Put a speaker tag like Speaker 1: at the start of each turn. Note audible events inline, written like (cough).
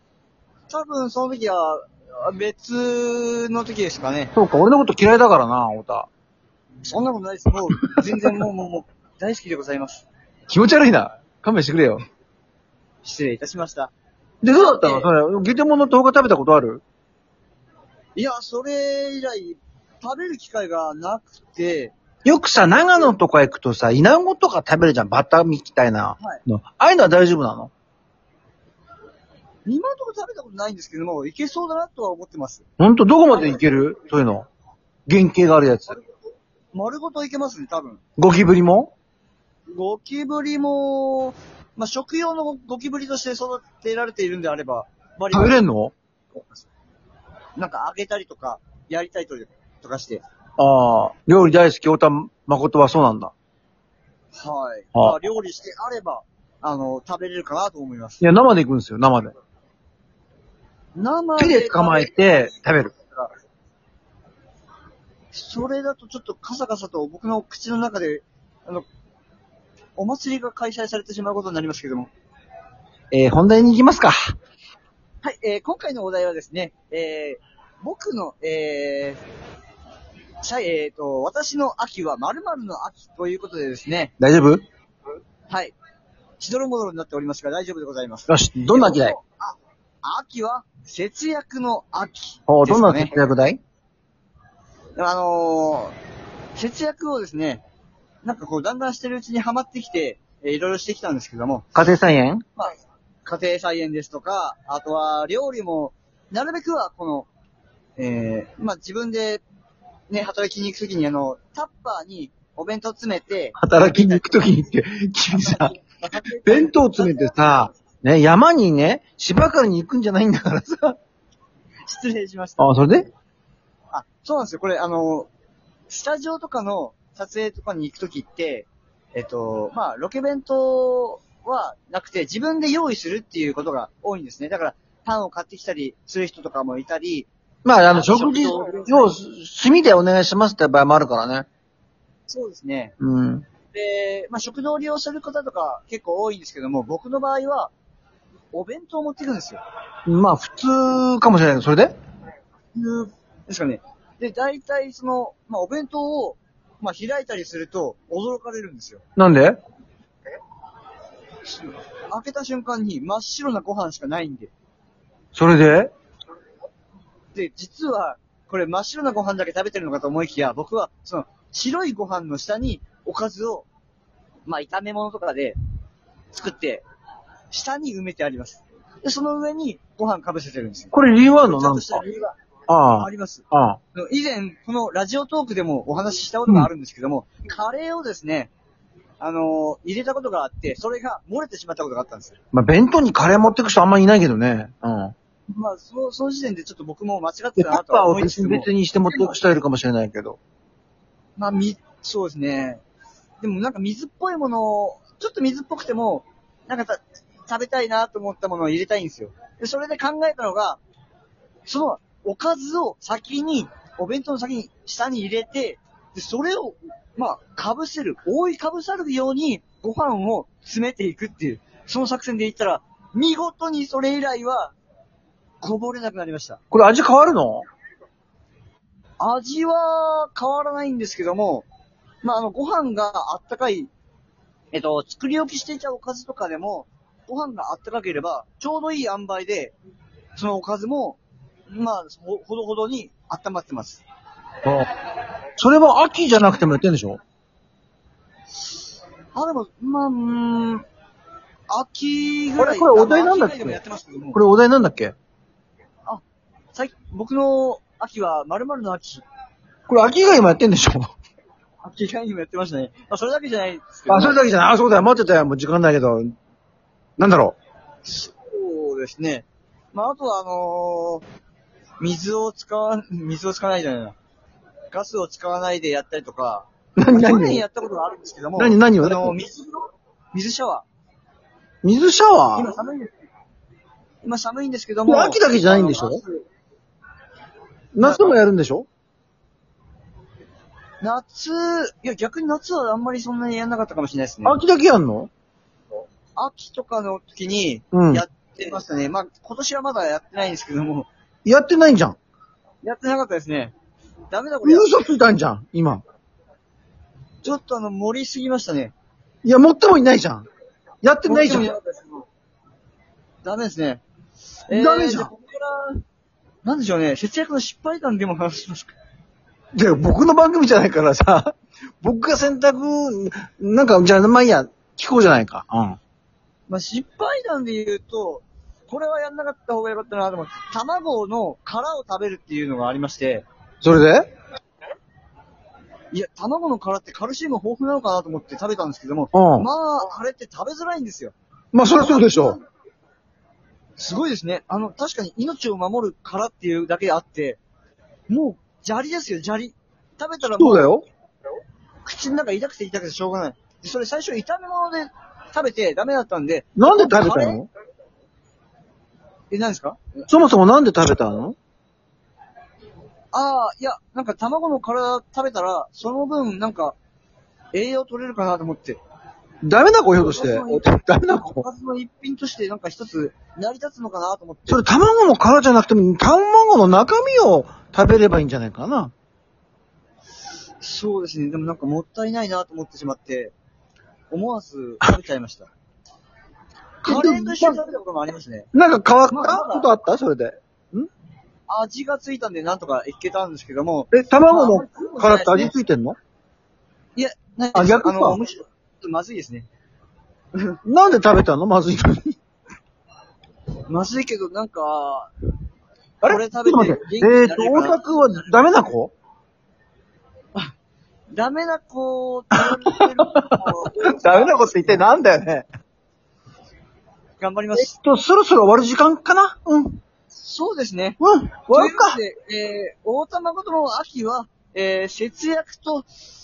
Speaker 1: 多分、その時は、あ別の時ですかね。
Speaker 2: そうか、俺のこと嫌いだからな、太田。
Speaker 1: そんなことないです。もう、全然もう、もう、もう、大好きでございます。
Speaker 2: 気持ち悪いな。勘弁してくれよ。
Speaker 1: 失礼いたしました。
Speaker 2: で、どうだったの
Speaker 1: ええ
Speaker 2: それ、ゲテモノと他食べたことある
Speaker 1: いや、それ以来、食べる機会がなくて、
Speaker 2: よくさ、長野とか行くとさ、イナゴとか食べるじゃん。バタみたいな
Speaker 1: はい
Speaker 2: の。ああいうのは大丈夫なの
Speaker 1: 今のところ食べたことないんですけども、いけそうだなとは思ってます。
Speaker 2: ほんと、どこまでいけるそういうの。原型があるやつ。
Speaker 1: 丸ごといけますね、多分。
Speaker 2: ゴキブリも
Speaker 1: ゴキブリも、まあ、食用のゴキブリとして育てられているんであれば、バリ
Speaker 2: 食べ
Speaker 1: バ
Speaker 2: れんの
Speaker 1: リなんか揚げたりとか、やりたいととかして。
Speaker 2: ああ、料理大好き、太田誠はそうなんだ。
Speaker 1: はい。
Speaker 2: あ
Speaker 1: まあ、料理してあれば、あの、食べれるかなと思います。
Speaker 2: いや、生で行くんですよ、生で。
Speaker 1: 生
Speaker 2: 手で捕まえて食べる。
Speaker 1: それだとちょっとカサカサと僕の口の中で、あの、お祭りが開催されてしまうことになりますけども。
Speaker 2: えー、本題に行きますか。
Speaker 1: はい、えー今回のお題はですね、えー僕の、えーさいえーと、私の秋は〇〇の秋ということでですね、
Speaker 2: 大丈夫
Speaker 1: はい、しどろもどろになっておりますが大丈夫でございます。
Speaker 2: よし、どんな秋だい
Speaker 1: あ秋は節約の秋、
Speaker 2: おー
Speaker 1: です
Speaker 2: どん
Speaker 1: か
Speaker 2: な
Speaker 1: ね
Speaker 2: 節。約だい
Speaker 1: あのー節約をですね、なんかこう、だんだんしてるうちにハマってきて、えーいろいろしてきたんですけども、
Speaker 2: 家庭菜園
Speaker 1: まあ、家庭菜園ですとか、あとは料理も、なるべくはこの、えー、まあ自分で、ね、働きに行くときにあの、タッパーにお弁当詰めて、
Speaker 2: (laughs) 働きに行くときにって、君さ、弁当詰めてさ、ね、山にね、芝刈りに行くんじゃないんだからさ。
Speaker 1: 失礼しました。
Speaker 2: あ、それで
Speaker 1: あ、そうなんですよ。これ、あの、スタジオとかの撮影とかに行くときって、えっと、まあ、ロケ弁当はなくて、自分で用意するっていうことが多いんですね。だから、パンを買ってきたりする人とかもいたり、
Speaker 2: まあ、あの、
Speaker 1: あ
Speaker 2: 食事
Speaker 1: 食
Speaker 2: を炭でお願いしますって場合もあるからね。
Speaker 1: そうですね。
Speaker 2: うん。
Speaker 1: で、まあ、食堂を利用する方とか結構多いんですけども、僕の場合は、お弁当を持っていくんですよ。
Speaker 2: まあ、普通かもしれないけど、それで
Speaker 1: いう、ですかね。で、大体その、まあ、お弁当を、まあ、開いたりすると、驚かれるんですよ。
Speaker 2: なんで
Speaker 1: 開けた瞬間に真っ白なご飯しかないんで。
Speaker 2: それで
Speaker 1: で、実は、これ真っ白なご飯だけ食べてるのかと思いきや、僕は、その、白いご飯の下に、おかずを、まあ、炒め物とかで、作って、下に埋めてあります。で、その上に、ご飯被せてるんですよ。
Speaker 2: これ理由あるの
Speaker 1: ちゃ
Speaker 2: なん
Speaker 1: と
Speaker 2: んか
Speaker 1: した理由が
Speaker 2: あ
Speaker 1: あります。
Speaker 2: あ、ああ。
Speaker 1: あの以前、このラジオトークでもお話ししたことがあるんですけども、カレーをですね、あのー入れたことがあって、それが漏れてしまったことがあったんですよ。
Speaker 2: まあ、弁当にカレー持ってく人あんまりいないけどね。うん。
Speaker 1: まあ、そその時点でちょっと僕も間違って
Speaker 2: で、
Speaker 1: た
Speaker 2: パ
Speaker 1: な
Speaker 2: ッ
Speaker 1: とは
Speaker 2: パーを
Speaker 1: 思いつ
Speaker 2: 別
Speaker 1: つも、
Speaker 2: にして持ってく人いるかもしれないけど。
Speaker 1: まあ、み、そうですね。でもなんか水っぽいものを、ちょっと水っぽくても、なんかた食べたいなと思ったものを入れたいんですよ。で、それで考えたのが、そのおかずを先に、お弁当の先に、下に入れて、で、それを、まあ、被せる、覆い被されるように、ご飯を詰めていくっていう、その作戦で言ったら、見事にそれ以来は、こぼれなくなりました。
Speaker 2: これ味変わるの
Speaker 1: 味は変わらないんですけども、まあ、あの、ご飯があったかい、えっと、作り置きしていたおかずとかでも、ご飯があったかければ、ちょうどいい塩梅で、そのおかずも、まあ、ほほどほどに温まってます。
Speaker 2: うんそれは秋じゃなくてもやってんでしょ
Speaker 1: あ、でも、まあ、うーん、秋ぐ
Speaker 2: こ
Speaker 1: ら
Speaker 2: れ
Speaker 1: い。
Speaker 2: これお題なんだっけ
Speaker 1: あまあ秋ぐらいでもやってますけども
Speaker 2: これお題なんだっけ
Speaker 1: 最近僕の秋は、〇〇の秋、
Speaker 2: これ秋以外もやってんでしょ
Speaker 1: (laughs) 秋以外にもやってましたね。まあ、それだけじゃないですけども。
Speaker 2: あ、それだけじゃない。あ、そうだよ。待ってたよ。もう時間ないけど。なんだろ
Speaker 1: そうですね。まあ、あとは、あのー水を使わ、水を使わないじゃないな。ガスを使わないでやったりとか、
Speaker 2: う。な
Speaker 1: 去
Speaker 2: にな
Speaker 1: 年
Speaker 2: に
Speaker 1: やったことがあるんですけども、
Speaker 2: 何何を
Speaker 1: あのー水の、水シャワ
Speaker 2: 水シャ
Speaker 1: ー。
Speaker 2: ワ
Speaker 1: 今
Speaker 2: ー
Speaker 1: 寒いんです。今寒いんですけど
Speaker 2: こ
Speaker 1: も。
Speaker 2: れ秋だけじゃないんでしょ
Speaker 1: あの夏
Speaker 2: 夏もやるんでしょ
Speaker 1: 夏、いや逆に夏はあんまりそんなにやんなかったかもしれないですね。
Speaker 2: 秋だけやんの
Speaker 1: 秋とかの時に
Speaker 2: うん
Speaker 1: や。ってましたね。まあ今年はまだやってないんですけども、
Speaker 2: やってないんじゃん。
Speaker 1: やってなかったですね。ダメだこれ。
Speaker 2: 嘘ついたんじゃん、今。
Speaker 1: ちょっとあの盛りすぎましたね。
Speaker 2: いや、持ってもいないじゃん。やってないじゃん。
Speaker 1: ダメですね。
Speaker 2: ダメじゃん
Speaker 1: ここから、なんでしょうね、節約の失敗談でも話しますか。
Speaker 2: で、僕の番組じゃないからさ、 (laughs) 僕が選択、なんか、じゃあ、まあいいや、聞こうじゃないか。うん。
Speaker 1: まあ、失敗談で言うと、これはやんなかった方がよかったなと思って、卵の殻を食べるっていうのがありまして、
Speaker 2: それで
Speaker 1: いや、卵の殻ってカルシウム豊富なのかなと思って食べたんですけども、
Speaker 2: うん
Speaker 1: まあ、あれって食べづらいんですよ。
Speaker 2: まあ、そりゃそうでしょ。
Speaker 1: すごいですね。あの、確かに命を守る殻っていうだけあって、もう、砂利ですよ、砂利。食べたらもう
Speaker 2: そうだよ。
Speaker 1: 口の中痛くて痛くてしょうがない。でそれ最初炒め物で食べてダメだったんで。
Speaker 2: なんで食べた
Speaker 1: カレー
Speaker 2: の
Speaker 1: え、何ですか
Speaker 2: そもそもなんで食べたの
Speaker 1: ああ、いや、なんか卵の殻食べたら、その分なんか、栄養取れるかなと思って。
Speaker 2: ダメな子ひょっ
Speaker 1: (laughs)
Speaker 2: として。ダメな
Speaker 1: お
Speaker 2: 子
Speaker 1: かずの一品としてなんか一つ成り立つのかなと思って。
Speaker 2: それ卵の殻じゃなくても、卵の中身を食べればいいんじゃないかな。
Speaker 1: そうですね。でもなんかもったいないなと思ってしまって、思わず食べちゃいました。カレーと一緒に食べたこともありますね。
Speaker 2: なんか変わっ
Speaker 1: ま
Speaker 2: た
Speaker 1: あまだ
Speaker 2: ことあったそれで。
Speaker 1: 味がついたんでなんとかいけたんですけども。
Speaker 2: え、卵の殻って味ついてん
Speaker 1: (laughs)
Speaker 2: の
Speaker 1: いや、ない
Speaker 2: あ逆か
Speaker 1: あの、むしろ、まずいですね。
Speaker 2: なんで食べたのまずいのに。
Speaker 1: まずいけど、なんか、
Speaker 2: あれ
Speaker 1: これ食べて
Speaker 2: ちょっと待って。
Speaker 1: 元
Speaker 2: え
Speaker 1: 気に
Speaker 2: っ
Speaker 1: な
Speaker 2: と、
Speaker 1: れるかな
Speaker 2: 大田君はダメな (laughs) 子
Speaker 1: ダメな子って言われてる子
Speaker 2: ダメな子って一体なんだよね。
Speaker 1: 頑張りま
Speaker 2: え
Speaker 1: す
Speaker 2: っ。と、そろそろ終わる時間かなうん。
Speaker 1: そうですね。
Speaker 2: うん。終わるか
Speaker 1: と。いうことで、えー、大玉ことの秋は、えー、節約と、